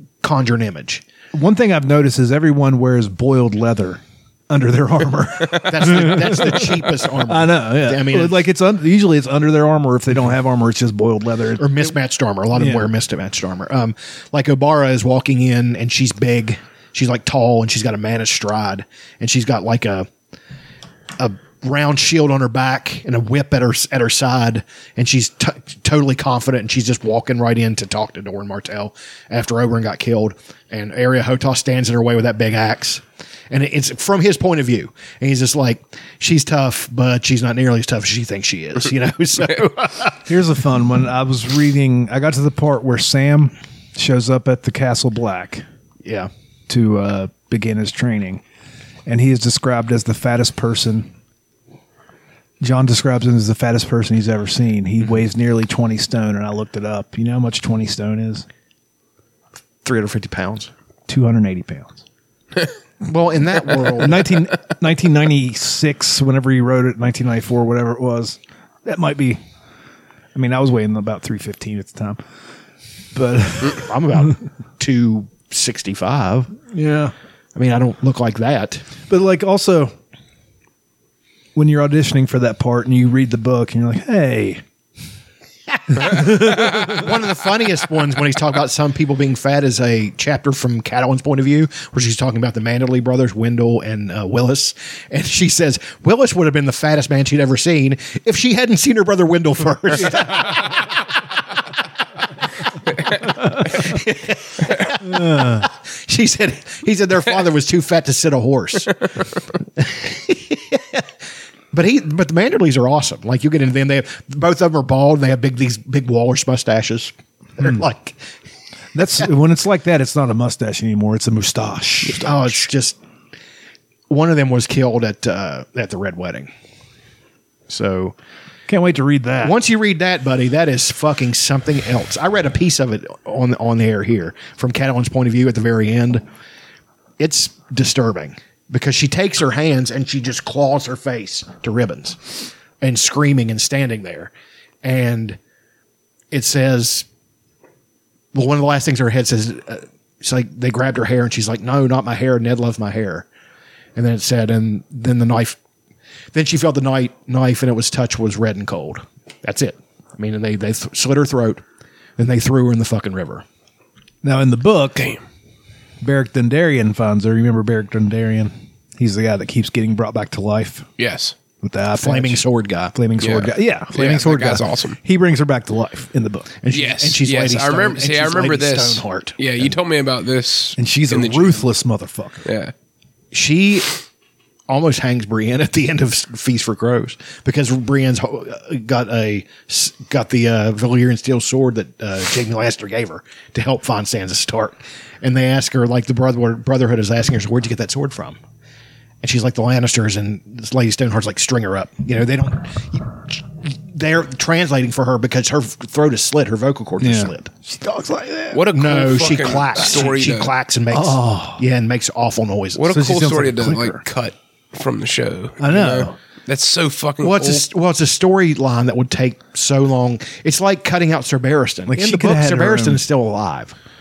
conjure an image. One thing I've noticed is everyone wears boiled leather under their armor. That's the, that's the cheapest armor. I know. Yeah. I mean, like it's un- usually it's under their armor. If they don't have armor, it's just boiled leather. or mismatched armor. A lot of Yeah. them wear mismatched armor. Um, like Obara is walking in and she's big. She's like tall and she's got a mannish stride and she's got like a a round shield on her back and a whip at her at her side and she's t- totally confident and she's just walking right in to talk to Doran Martell after Oberyn got killed and Arya Hotas stands in her way with that big axe and it- it's from his point of view and he's just like she's tough but she's not nearly as tough as she thinks she is you know so Here's a fun one. I was reading. I got to the part where Sam shows up at the Castle Black yeah to uh, begin his training, and he is described as the fattest person. John describes him as the fattest person he's ever seen. He weighs nearly 20 stone, and I looked it up. You know how much 20 stone is? 350 pounds 280 pounds. Well, in that world, 19, 1996, whenever he wrote it, 1994, whatever it was, that might be. I mean, I was weighing about 315 at the time. But I'm about 265. yeah. I mean, I don't look like that. But like also when you're auditioning for that part and you read the book and you're like, "Hey, One of the funniest ones when he's talking about some people being fat is a chapter from Catalan's point of view, where she's talking about the Manderley brothers, Wendell and uh, Willis. And she says, Willis would have been the fattest man she'd ever seen if she hadn't seen her brother Wendell first. she said, he said their father was too fat to sit a horse. But he, but the Manderleys are awesome. Like you get into them, they have, both of them are bald. They have big these big walrus mustaches. They're like, that's when it's like that, it's not a mustache anymore, it's a mustache." oh, it's just. One of them was killed at uh, at the red wedding. So Can't wait to read that. once you read that, buddy, that is fucking something else. I read a piece of it on on the air here from Catalan's point of view at the very end. It's disturbing because she takes her hands and she just claws her face to ribbons and screaming and standing there. And it says, well, one of the last things her head says, uh, it's like they grabbed her hair and she's like, no, not my hair. Ned loved my hair. And then it said, and then the knife, then she felt the knife, knife and it was touch was red and cold. That's it. I mean, and they, they th- slit her throat and they threw her in the fucking river. Now in the book, Beric Dundarian finds her. Remember Beric Dundarian? He's the guy that keeps getting brought back to life Yes. with the eye Flaming patch. sword guy. flaming sword Yeah. guy. Yeah, flaming Yeah, that sword guy's guy. awesome. He brings her back to life in the book. And she- Yes. And she's yes. Lady I remember. Stone, see, and I she's remember Lady this. Stoneheart. Yeah, you told me about this. And she's a in the gym. ruthless motherfucker. Yeah. she almost hangs Brienne at the end of Feast for Crows because Brienne's ho- got a got the uh, Valyrian steel sword that uh, Jamie Lannister gave her to help find Sansa Stark, and they ask her like the brother, Brotherhood is asking her, so "Where'd you get that sword from?" And she's like, "The Lannisters," and this Lady Stoneheart's like, "String her up." You know, they don't. They're translating for her because her throat is slit, her vocal cords Yeah. are slit. She talks like that. What a cool No, she fucking clacks. Story she to- clacks and makes yeah, and makes awful noises. What a So she cool sounds story like a to clicker. like cut from the show. I you know. That's so fucking. Well, old. it's a, well, it's a storyline that would take so long. It's like cutting out Sir Barristan. Like, in she the coulda book, had Sir her Barristan own- is still alive.